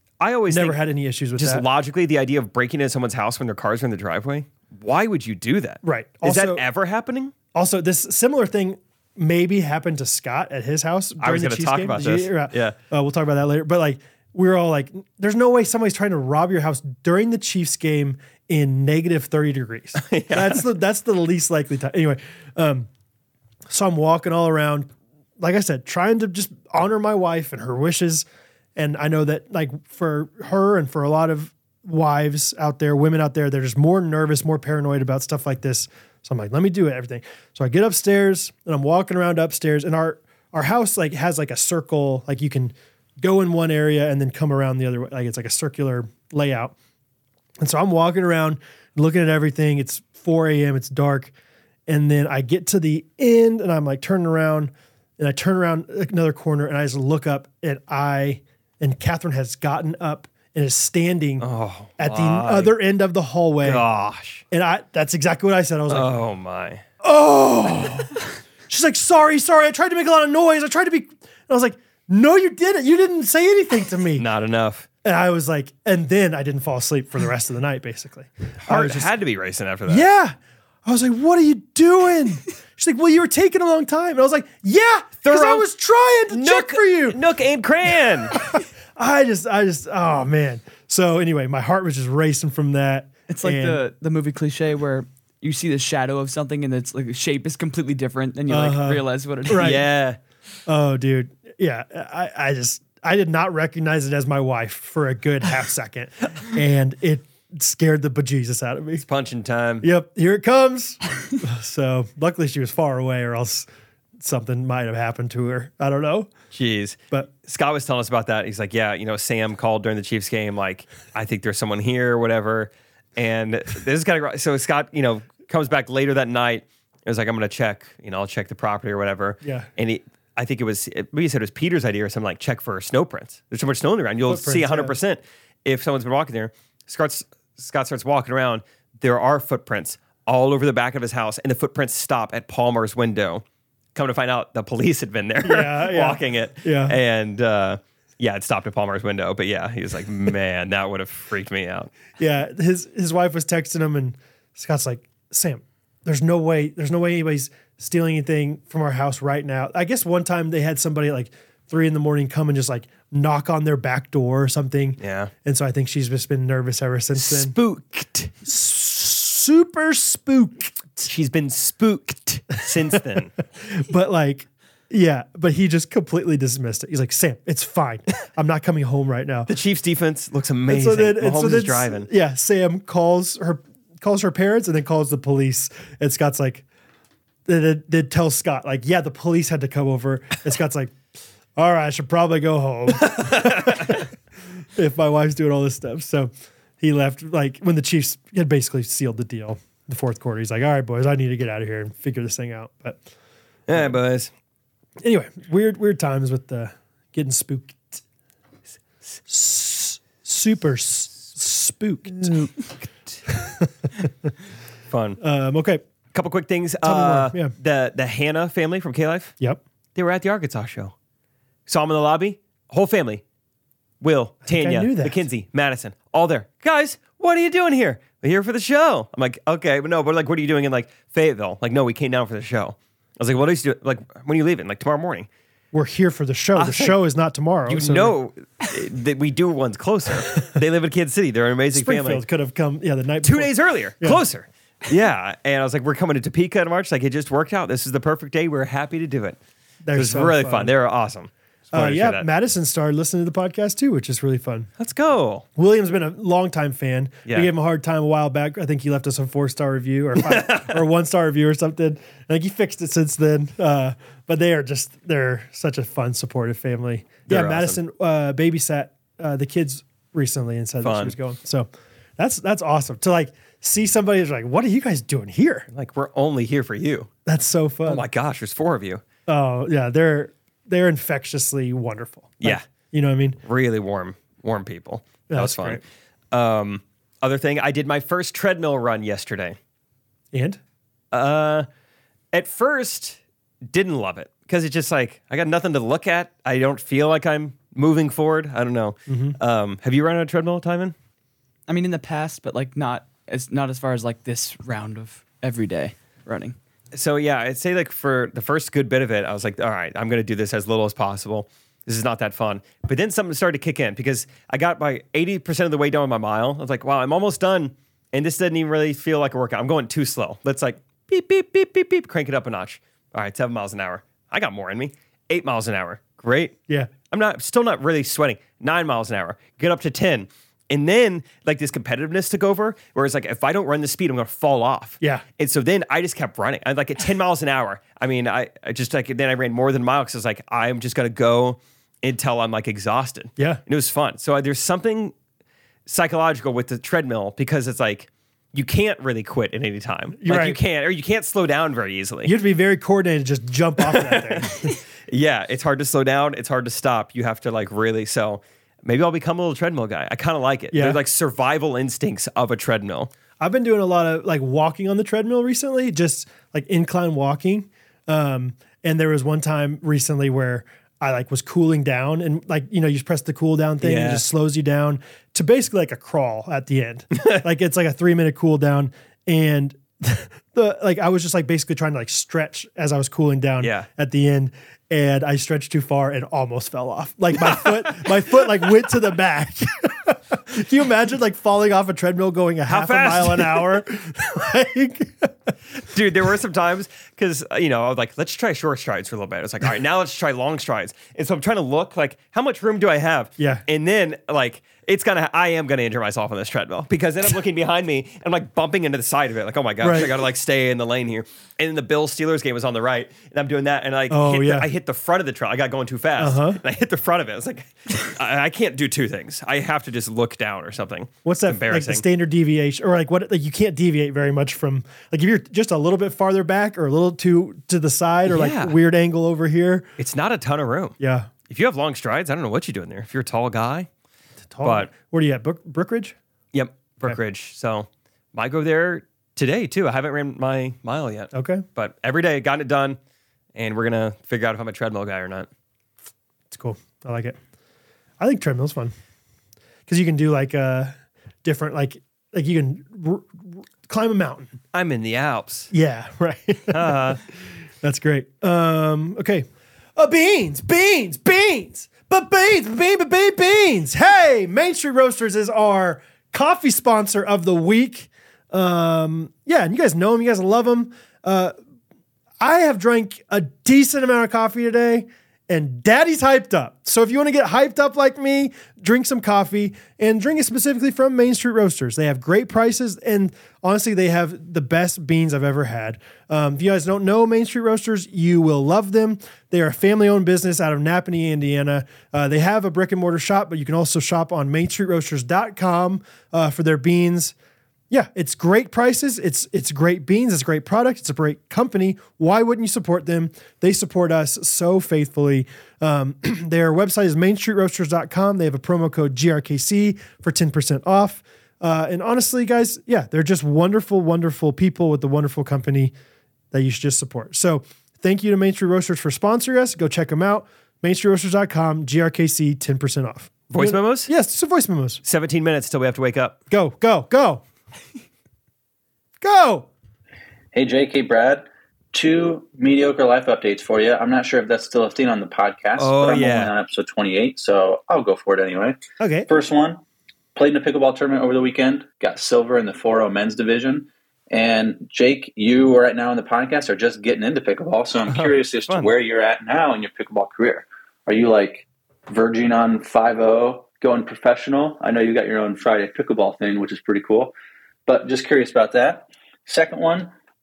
I always Never think had any issues with just that. logically the idea of breaking into someone's house when their cars are in the driveway. Why would you do that? Right. Is Also- that ever happening? Also, this similar thing maybe happened to Scott at his house. During was the gonna Chiefs talk game. about Did you this. hear about- Yeah. uh, we'll talk about that later. But like, we were all like, "There's no way somebody's trying to rob your house during the Chiefs game in negative thirty degrees." That's the that's the least likely time. Anyway, um, so I'm walking all around, like I said, trying to just honor my wife and her wishes. And I know that like for her and for a lot of wives out there, women out there, they're just more nervous, more paranoid about stuff like this. So I'm like, let me do everything. So I get upstairs and I'm walking around upstairs and our our house like has like a circle, like you can go in one area and then come around the other way. Like it's like a circular layout. And so I'm walking around looking at everything. It's 4 a.m., it's dark. And then I get to the end and I'm like turning around and I turn around another corner and I just look up and I and Catherine has gotten up and is standing at the other end of the hallway. Gosh. And I that's exactly what I said. I was like, Oh my. She's like, sorry, sorry. I tried to make a lot of noise. I tried to be. And I was like, no, you didn't. You didn't say anything to me. Not enough. And I was like, and then I didn't fall asleep for the rest of the night, basically. I Heart was just- had to be racing after that. yeah. I was like, what are you doing? She's like, well, you were taking a long time. And I was like, yeah, because I Thorough. was trying to check for you. Nook and Cran. I just, I just, oh man. So anyway, my heart was just racing from that. It's like And- the, the movie cliche where you see the shadow of something and it's like the shape is completely different and you like realize what it is. Uh-huh. Right. yeah. Oh, dude. Yeah. I, I just, I did not recognize it as my wife for a good half second. and it scared the bejesus out of me. Punching time. Yep. Here it comes. so luckily she was far away or else something might have happened to her. I don't know. Jeez. But- Scott was telling us about that. He's like, yeah, you know, Sam called during the Chiefs game, like, I think there's someone here or whatever. And this is kind of so Scott, you know, comes back later that night. It was like, I'm going to check, you know, I'll check the property or whatever. Yeah. And he, I think it was, it- maybe he said it was Peter's idea or something like, check for snow prints. There's so much snow on the ground. You'll see Footprints, yeah. 100% if someone's been walking there. Scott's, Scott starts walking around. There are footprints all over the back of his house, and the footprints stop at Palmer's window. Come to find out, the police had been there Yeah, yeah. walking it. Yeah. And uh, yeah, it stopped at Palmer's window. But yeah, he was like, man, that would have freaked me out. Yeah, his his wife was texting him, and Scott's like, "Sam, there's no way, there's no way anybody's stealing anything from our house right now." I guess one time they had somebody at like three in the morning come and just like knock on their back door or something. Yeah. and so I think she's just been nervous ever since then. Spooked. Super spooked, She's been spooked since then. but like. Yeah, but he just completely dismissed it. He's like, Sam, it's fine. I'm not coming home right now. the Chiefs defense looks amazing. and Mahomes then is driving. Yeah, Sam calls her calls her parents and then calls the police. And Scott's like, then then- then tells Scott like, yeah, the police had to come over. And Scott's like, all right, I should probably go home if my wife's doing all this stuff. So he left like when the Chiefs had basically sealed the deal. The fourth quarter, he's like, all right, boys, I need to get out of here and figure this thing out. But Yeah, boys. anyway, weird weird times with the getting spooked. S- Super s- spooked. Fun. A Um, okay. couple quick things. me more, Uh, yeah. The the Hannah family from K Life. Yep. They were at the Arkansas show. Saw them in the lobby. Whole family. Will, think I Tanya, knew that. Mackenzie, Madison, all there. Guys, what are you doing here? We're here for the show. I'm like, okay, but no, but like, what are you doing in like Fayetteville? Like, no, we came down for the show. I was like, what are you doing? Like, when are you leaving? Like tomorrow morning. We're here for the show. The was show is not tomorrow. You so know that we do ones closer. they live in Kansas City. They're an amazing family. Springfield could have come. Yeah, the night two before. days earlier, closer. Yeah. And I was like, we're coming to Topeka in March. Like, it just worked out. This is the perfect day. We're happy to do it. They're it was so really fun. fun. They're awesome. Just wanted Uh, to share yeah, that. Madison started listening to the podcast too, which is really fun. Let's go. William's been a longtime fan. Yeah. We gave him a hard time a while back. I think he left us a four star review or five, or one star review or something. I think he fixed it since then. Uh, but they are just they're such a fun, supportive family. They're yeah, Madison awesome. uh, babysat uh, the kids recently and said that she Fun. was going. So that's that's awesome to like see somebody who's like, what are you guys doing here? Like we're only here for you. That's so Oh fun. my gosh, there's four of you. Oh yeah, they're they're infectiously wonderful. Like, Yeah. you know what I mean. Really warm, warm people. That That's was fun. Um, other thing, I did my first treadmill run yesterday. Uh, And At first, didn't love it because it's just like I got nothing to look at. I don't feel like I'm moving forward. I don't know. Um, have you run on a treadmill, Timon? I mean, in the past, but like not as not as far as like this round of everyday running. so yeah, I'd say like for the first good bit of it, I was like, all right, I'm gonna do this as little as possible. This is not that fun. But then something started to kick in because I got my 80% of the way down my mile. I was like, wow, I'm almost done. And this doesn't even really feel like a workout. I'm going too slow. Let's like beep, beep, beep, beep, beep, crank it up a notch. All right, seven miles an hour. I got more in me. Eight miles an hour. Great. Yeah. I'm not still not really sweating. Nine miles an hour. Get up to ten. And then like this competitiveness took over, where it's like if I don't run the speed, I'm gonna fall off. Yeah. And so then I just kept running. I like at 10 miles an hour. I mean, I, I just like then I ran more than a mile because I was like, I'm just gonna go until I'm like exhausted. Yeah. And it was fun. So uh, there's something psychological with the treadmill because it's like you can't really quit at any time. You're like right. you can't or you can't slow down very easily. You have to be very coordinated to just jump off of that thing. Yeah, it's hard to slow down. It's hard to stop. You have to like really. So maybe I'll become a little treadmill guy. I kind of like it. Yeah. They're like survival instincts of a treadmill. I've been doing a lot of like walking on the treadmill recently, just like incline walking. Um, and there was one time recently where I like was cooling down and like, you know, you just press the cool down thing and Yeah. it just slows you down to basically like a crawl at the end. like it's like a three minute cool down. And the like I was just like basically trying to like stretch as I was cooling down Yeah. at the end. And I stretched too far and almost fell off. Like my foot, my foot like went to the back. Can you imagine like falling off a treadmill going a half fast? a mile an hour? like, Dude, there were some times because, you know, I was like, let's try short strides for a little bit. It's like, all right, now let's try long strides. And so I'm trying to look like, how much room do I have? Yeah. And then, like, it's gonna, I am gonna injure myself on this treadmill because then I'm looking behind me and I'm like bumping into the side of it. Like, oh my gosh, Right. I gotta like stay in the lane here. And then the Bill Steelers game was on the right and I'm doing that. And I like, Oh, hit yeah. the, I hit the front of the treadmill. I got going too fast. Uh-huh. And I hit the front of it. It's like, I, I can't do two things. I have to just look down or something. what's It's that? Like Embarrassing. the standard deviation, or like what? Like you can't deviate very much from like if you're just a little bit farther back or a little too to the side or Yeah. like weird angle over here. it's not a ton of room. Yeah, If you have long strides, I don't know what you do in there. If you're a tall guy, tall. But- where do you at? Brook, Brookridge. Yep, Brookridge. So I go there today too. I haven't ran my mile yet. Okay, But every day, gotten it done, and we're gonna figure out if I'm a treadmill guy or not. it's cool. I like it. I think treadmill's fun because you can do like uh different like like you can r- r- climb a mountain. I'm in the Alps. Yeah, right. That's great. Um, okay. Uh, beans, beans, beans, but beans, beans, beans, beans. Hey, Main Street Roasters is our coffee sponsor of the week. Um, yeah, and you guys know them, you guys love them. Uh, I have drank a decent amount of coffee today, and daddy's hyped up. So if you want to get hyped up like me, drink some coffee and drink it specifically from Main Street Roasters. They have great prices, and honestly, they have the best beans I've ever had. Um, if you guys don't know Main Street Roasters, you will love them. They are a family owned business out of Napanee, Indiana. Uh, they have a brick and mortar shop, but you can also shop on mainstreetroasters.com uh, for their beans. Yeah, it's great prices. It's it's great beans. It's a great product. It's a great company. Why wouldn't you support them? They support us so faithfully. Um, their website is mainstreetroasters.com. They have a promo code GRKC for 10% off. Uh, and honestly, guys, yeah, they're just wonderful, wonderful people with the wonderful company that you should just support. So thank you to Main Street Roasters for sponsoring us. Go check them out. Mainstreetroasters.com, GRKC, 10% off. Voice memos? Yes, so voice memos. 17 minutes till we have to wake up. Go, go, go. go. Hey, JK Brad, two mediocre life updates for you. I'm not sure if that's still a thing on the podcast, Oh, but I'm yeah. only on episode 28, so I'll go for it anyway. Okay. First one played in a pickleball tournament over the weekend, got silver in the 4 men's division. And Jake, you right now in the podcast are just getting into pickleball, so I'm curious as to fun. where you're at now in your pickleball career. Are you like verging on 5 going professional? I know you got your own Friday pickleball thing, which is pretty cool, but just curious about that. Second one,